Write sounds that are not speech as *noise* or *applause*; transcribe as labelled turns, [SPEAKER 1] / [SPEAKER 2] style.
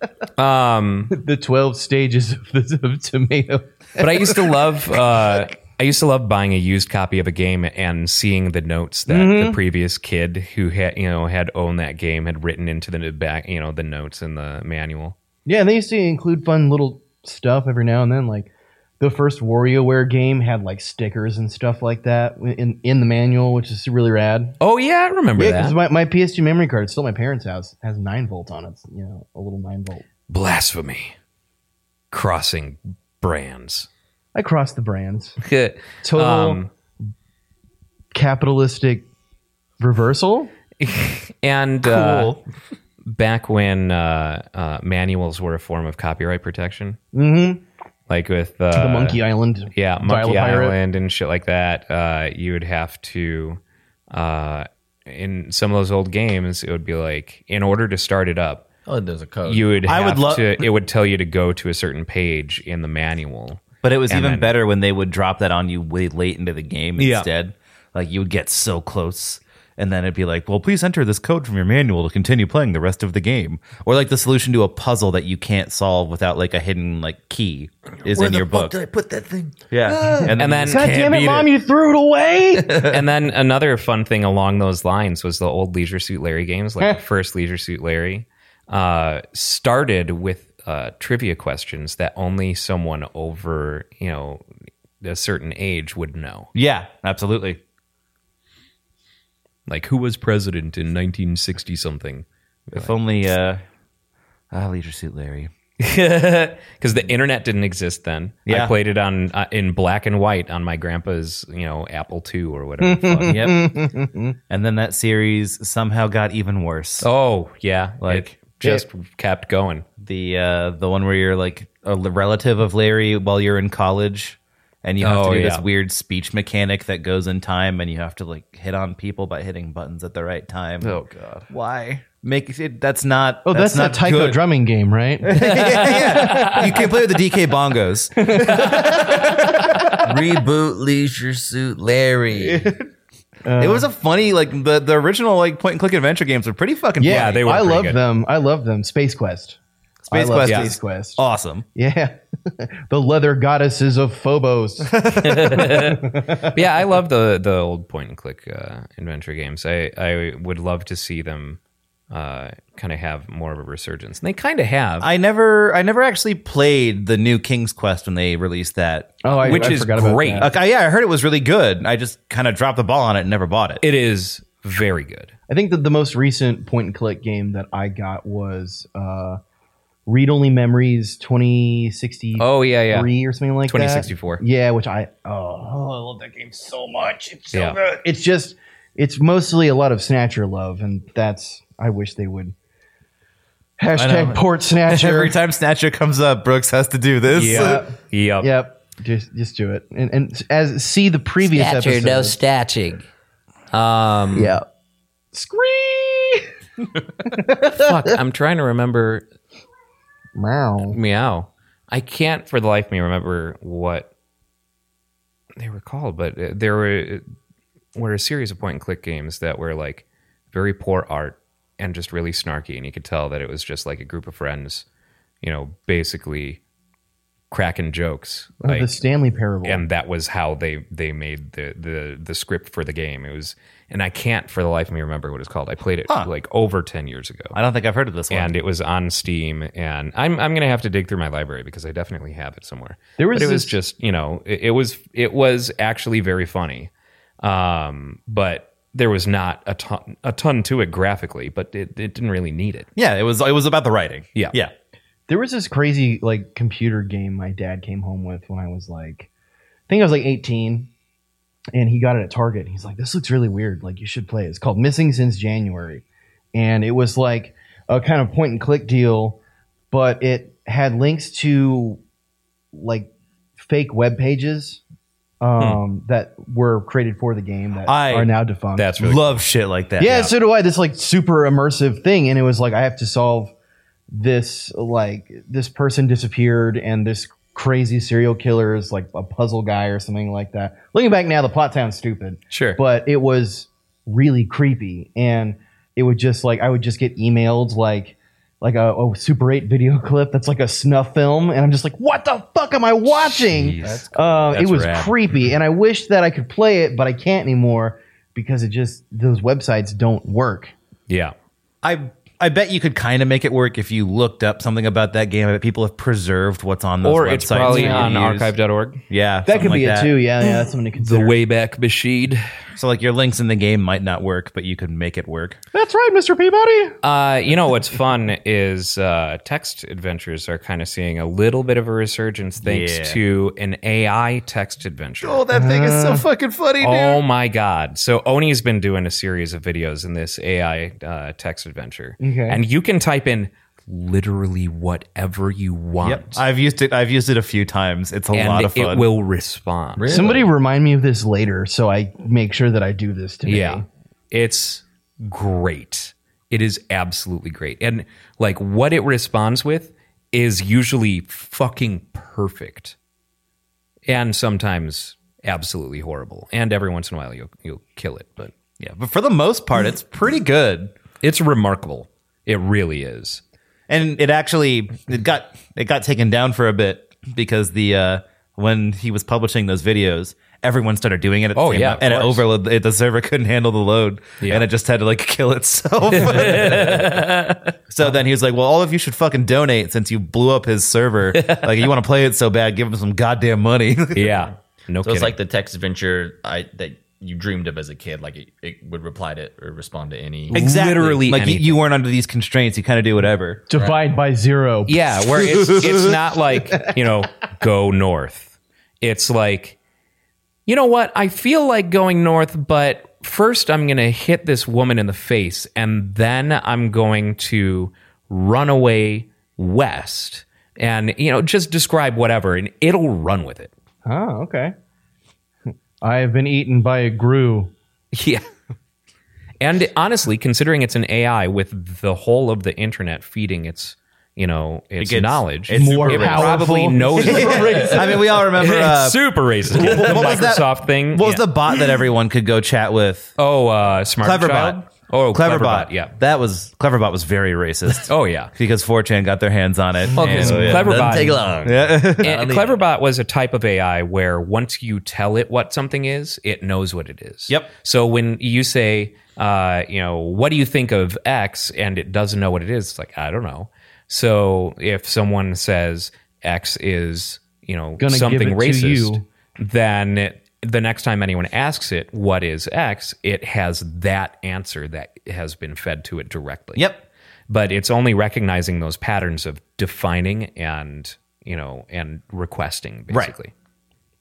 [SPEAKER 1] Um,
[SPEAKER 2] the 12 stages of, the, of tomato
[SPEAKER 1] but I used to love. Uh, I used to love buying a used copy of a game and seeing the notes that
[SPEAKER 2] Mm-hmm.
[SPEAKER 1] the previous kid who had you know had owned that game had written into the back you know the notes in the manual.
[SPEAKER 2] yeah and they used to include fun little stuff every now and then like the first WarioWare game had like stickers and stuff like that in in the manual, which is really rad.
[SPEAKER 1] Oh yeah, I remember
[SPEAKER 2] Yeah,
[SPEAKER 1] that.
[SPEAKER 2] because my, my PS2 memory card, it's still at my parents' house, has nine volt on it. It's, you know, a little nine volt.
[SPEAKER 1] blasphemy crossing brands *laughs*
[SPEAKER 2] I crossed the brands.
[SPEAKER 1] um,
[SPEAKER 2] Total capitalistic reversal.
[SPEAKER 1] and uh, back when uh, uh, manuals were a form of copyright protection
[SPEAKER 2] Mm-hmm.
[SPEAKER 1] like with uh,
[SPEAKER 2] The Monkey Island.
[SPEAKER 1] yeah monkey
[SPEAKER 2] Pirate.
[SPEAKER 1] island and shit like that uh, you would have to uh, in some of those old games it would be like in order to start it up
[SPEAKER 3] Oh, there's a code.
[SPEAKER 1] you would
[SPEAKER 4] I
[SPEAKER 1] I
[SPEAKER 4] would
[SPEAKER 1] would
[SPEAKER 4] love-
[SPEAKER 1] to it would tell you to go to a certain page in the manual. *laughs*
[SPEAKER 4] But it was
[SPEAKER 1] And
[SPEAKER 4] even
[SPEAKER 1] then-
[SPEAKER 4] better when they would drop that on you way late into the game
[SPEAKER 1] Yeah.
[SPEAKER 4] instead. Like you would get so close. And then it'd be like, well, please enter this code from your manual to continue playing the rest of the game. Or like the solution to a puzzle that you can't solve without like a hidden like key is in your book.
[SPEAKER 3] I put that thing?
[SPEAKER 4] Yeah. and
[SPEAKER 1] And then
[SPEAKER 2] God damn it, mom! You threw
[SPEAKER 1] *laughs*
[SPEAKER 2] it away.
[SPEAKER 1] and then another fun thing along those lines was the old Leisure Suit Larry games, like
[SPEAKER 4] *laughs*
[SPEAKER 1] the first Leisure Suit Larry, uh, started with uh, trivia questions that only someone over you know a certain age would know,
[SPEAKER 4] yeah, absolutely.
[SPEAKER 1] like who was president in 1960
[SPEAKER 2] *laughs*
[SPEAKER 1] something,
[SPEAKER 4] If only uh Ah, Leisure Suit Larry.
[SPEAKER 1] because the internet didn't exist then.
[SPEAKER 4] Yeah.
[SPEAKER 1] I played it on uh, in black and white on my grandpa's you know Apple II or whatever. the
[SPEAKER 2] *laughs*
[SPEAKER 1] fuck.
[SPEAKER 4] Yep. and then that series somehow got even worse.
[SPEAKER 1] Oh yeah,
[SPEAKER 4] Like-
[SPEAKER 1] like just kept going.
[SPEAKER 4] the uh the one where you're like a l- relative of Larry while you're in college and you have
[SPEAKER 1] Oh,
[SPEAKER 4] to do
[SPEAKER 1] yeah.
[SPEAKER 4] this weird speech mechanic that goes in time and you have to like hit on people by hitting buttons at the right time. Oh god. Why? Make it that's not
[SPEAKER 2] Oh, that's,
[SPEAKER 4] not
[SPEAKER 2] a taiko
[SPEAKER 4] *laughs* good.
[SPEAKER 2] drumming game,
[SPEAKER 1] *laughs*
[SPEAKER 2] right?
[SPEAKER 4] yeah. You can play with the DK bongos.
[SPEAKER 3] Reboot Leisure Suit *laughs* Larry.
[SPEAKER 4] it was a funny like the, the original like point and click adventure games were pretty fucking
[SPEAKER 2] yeah,
[SPEAKER 4] funny.
[SPEAKER 1] they were
[SPEAKER 2] I
[SPEAKER 1] pretty
[SPEAKER 2] love
[SPEAKER 1] good.
[SPEAKER 2] them. I love them. Space Quest. I
[SPEAKER 4] Space
[SPEAKER 2] love
[SPEAKER 4] Quest
[SPEAKER 2] Space
[SPEAKER 4] is
[SPEAKER 2] Quest.
[SPEAKER 4] awesome.
[SPEAKER 2] *laughs* Yeah, the leather goddesses of
[SPEAKER 4] *laughs*
[SPEAKER 2] Phobos.
[SPEAKER 1] yeah, I love the the old point and click uh, adventure games. I I would love to see them uh, kind of have more of a resurgence, and they kind of have.
[SPEAKER 4] I never I never actually played the new King's Quest when they released that.
[SPEAKER 2] Oh, I,
[SPEAKER 1] Which
[SPEAKER 2] I
[SPEAKER 1] is
[SPEAKER 2] forgot about
[SPEAKER 1] great.
[SPEAKER 2] that.
[SPEAKER 4] Okay, yeah, I heard it was really good. I just kind of dropped the ball on it and never bought it.
[SPEAKER 1] it is very good.
[SPEAKER 2] I think that the most recent point and click game that I got was uh, Read Only Memories 2063
[SPEAKER 1] Oh yeah, yeah.
[SPEAKER 2] or something like that.
[SPEAKER 1] 2064.
[SPEAKER 2] Yeah, which I oh, I love that game so much. It's so
[SPEAKER 1] Yeah.
[SPEAKER 2] good. It's just it's mostly a lot of snatcher love, and that's I wish they would. Hashtag port snatcher.
[SPEAKER 4] Every time Snatcher comes up, Uh, Brooks has to do this.
[SPEAKER 2] Yep.
[SPEAKER 1] Yep.
[SPEAKER 2] Yep. Just just do it, and and as see the previous episode.
[SPEAKER 3] statching. Um,
[SPEAKER 2] yeah. Scree.
[SPEAKER 1] Fuck, I'm trying to remember
[SPEAKER 2] Wow.
[SPEAKER 1] meow. I can't for the life of me remember what they were called, but uh, there were uh, were a series of point and click games that were like very poor art and just really snarky, and you could tell that it was just like a group of friends, you know, basically cracking jokes.
[SPEAKER 2] Oh,
[SPEAKER 1] like-
[SPEAKER 2] the Stanley Parable.
[SPEAKER 1] and that was how they they made the the the script for the game. It was, and I can't for the life of me remember what it's called. I played it like over ten years ago
[SPEAKER 4] I don't think I've heard of this one.
[SPEAKER 1] and it was on Steam. And I'm I'm gonna have to dig through my library because I definitely have it somewhere.
[SPEAKER 2] There was
[SPEAKER 1] but it was
[SPEAKER 2] this-
[SPEAKER 1] just you know it, it was it was actually very funny, um, but there was not a ton a ton to it graphically, but it, it didn't really need it.
[SPEAKER 4] yeah, it was it was about the writing.
[SPEAKER 1] Yeah.
[SPEAKER 4] Yeah.
[SPEAKER 2] There was this crazy like computer game my dad came home with when I was like, I think I was like 18, and he got it at Target. He's like, "This looks really weird. Like you should play." it." It's called Missing Since January, and it was like a kind of point and click deal, but it had links to like fake web pages um, that were created for the game that
[SPEAKER 4] I-
[SPEAKER 2] are now defunct.
[SPEAKER 1] That's really
[SPEAKER 4] Love shit like that.
[SPEAKER 2] Yeah, so do I. This like super immersive thing, and it was like I have to solve this like this person disappeared, and this crazy serial killer is like a puzzle guy or something like that. Looking back now, the plot sounds stupid,
[SPEAKER 1] sure.
[SPEAKER 2] but it was really creepy, and it would just like I would just get emailed like like a, a Super Eight video *laughs* clip that's like a snuff film, and I'm just like, what the fuck am I watching? Uh, it
[SPEAKER 1] That's
[SPEAKER 2] was
[SPEAKER 1] rad.
[SPEAKER 2] creepy, and I wish that I could play it, but I can't anymore because it just those websites don't work.
[SPEAKER 1] yeah.
[SPEAKER 4] I I bet you could kind of make it work if you looked up something about that game. I bet people have preserved what's on those
[SPEAKER 1] Or
[SPEAKER 4] websites.
[SPEAKER 1] it's probably
[SPEAKER 4] for you to
[SPEAKER 1] on
[SPEAKER 4] use.
[SPEAKER 1] archive.org.
[SPEAKER 4] Yeah.
[SPEAKER 2] That could
[SPEAKER 4] something
[SPEAKER 2] be
[SPEAKER 4] like
[SPEAKER 2] it too. Yeah, yeah, that's something to consider.
[SPEAKER 1] Wayback Machine.
[SPEAKER 4] So like your links in the game might not work, but you could make it work.
[SPEAKER 2] *gasps* that's right, Mister Peabody.
[SPEAKER 1] Uh, you know what's fun is uh, text adventures are kind of seeing a little bit of a resurgence thanks
[SPEAKER 4] Yeah.
[SPEAKER 1] to an AI text adventure.
[SPEAKER 2] Oh,
[SPEAKER 4] Oh, that thing is so fucking funny,
[SPEAKER 1] Oh my god! So Oni's been doing a series of videos in this AI uh, text adventure,
[SPEAKER 2] Okay.
[SPEAKER 1] and you can type in literally whatever you want,
[SPEAKER 4] Yep. I've used it I've used it a few times. It's a
[SPEAKER 1] and
[SPEAKER 4] lot of fun.
[SPEAKER 1] it will respond.
[SPEAKER 2] Somebody remind me of this later, so I make sure that I do this today.
[SPEAKER 1] Yeah, it's great. It is absolutely great. And like what it responds with is usually fucking perfect. And sometimes absolutely horrible. And every once in a while you'll you'll kill it. But yeah.
[SPEAKER 4] But for the most part, it's pretty good.
[SPEAKER 1] It's remarkable. It really is.
[SPEAKER 4] and it actually it got it got taken down for a bit because the uh, when he was publishing those videos, everyone started doing it. At the
[SPEAKER 1] Oh,
[SPEAKER 4] same
[SPEAKER 1] yeah,
[SPEAKER 4] time,
[SPEAKER 1] of
[SPEAKER 4] and it
[SPEAKER 1] course.
[SPEAKER 4] overload it, the server couldn't handle the load,
[SPEAKER 1] Yeah.
[SPEAKER 4] and it just had to like *laughs* kill
[SPEAKER 1] *laughs*
[SPEAKER 4] itself. so then he was like, "Well, all of you should fucking donate since you blew up his
[SPEAKER 1] *laughs*
[SPEAKER 4] server. like, you want to play it so bad, give him some goddamn money." *laughs*
[SPEAKER 1] Yeah. No
[SPEAKER 3] So
[SPEAKER 1] kidding.
[SPEAKER 3] it's like the text adventure I, that you dreamed of as a kid. Like it, it would reply to or respond to any.
[SPEAKER 1] Literally
[SPEAKER 4] like you,
[SPEAKER 1] anything.
[SPEAKER 4] you weren't under these constraints. You kind of do *laughs* whatever.
[SPEAKER 2] Divide by zero.
[SPEAKER 1] Yeah, where *laughs* it's it's not like, you know, go north. It's like you know what? I feel like going north, but first I'm going to hit this woman in the face and then I'm going to run away west and you know, just describe whatever and it'll run with it.
[SPEAKER 2] Oh, okay. *laughs* I have been eaten by a grue.
[SPEAKER 1] Yeah. And honestly, considering it's an AI with the whole of the internet feeding its, you know, its
[SPEAKER 4] gets-
[SPEAKER 1] knowledge,
[SPEAKER 4] *laughs* it's
[SPEAKER 2] More
[SPEAKER 1] it
[SPEAKER 2] powerful.
[SPEAKER 1] probably knows
[SPEAKER 4] I mean, we all *laughs* remember uh,
[SPEAKER 1] It's super racist. Yeah, the
[SPEAKER 4] what was that-
[SPEAKER 1] Microsoft thing.
[SPEAKER 4] what was
[SPEAKER 1] Yeah.
[SPEAKER 4] the bot that everyone could go chat with?
[SPEAKER 1] oh uh, smart
[SPEAKER 4] Cleverbot.
[SPEAKER 1] child? Oh,
[SPEAKER 4] Cleverbot.
[SPEAKER 1] Yeah.
[SPEAKER 4] That was Cleverbot was very racist.
[SPEAKER 1] Oh yeah.
[SPEAKER 4] Because 4chan got their hands on it.
[SPEAKER 1] Well,
[SPEAKER 4] And-
[SPEAKER 1] 'cause
[SPEAKER 4] oh, yeah.
[SPEAKER 1] Cleverbot.
[SPEAKER 3] Doesn't take long.
[SPEAKER 2] *laughs*
[SPEAKER 1] and Cleverbot was a type of AI where once you tell it what something is, it knows what it is.
[SPEAKER 4] Yep.
[SPEAKER 1] So when you say, uh, you know, what do you think of X, and it doesn't know what it is, it's like I don't know. So if someone says X is, you know,
[SPEAKER 2] Gonna give
[SPEAKER 1] something
[SPEAKER 2] it
[SPEAKER 1] racist,
[SPEAKER 2] to you.
[SPEAKER 1] then it- the next time anyone asks it what is X, it has that answer that has been fed to it directly
[SPEAKER 4] Yep.
[SPEAKER 1] but it's only recognizing those patterns of defining and you know and requesting basically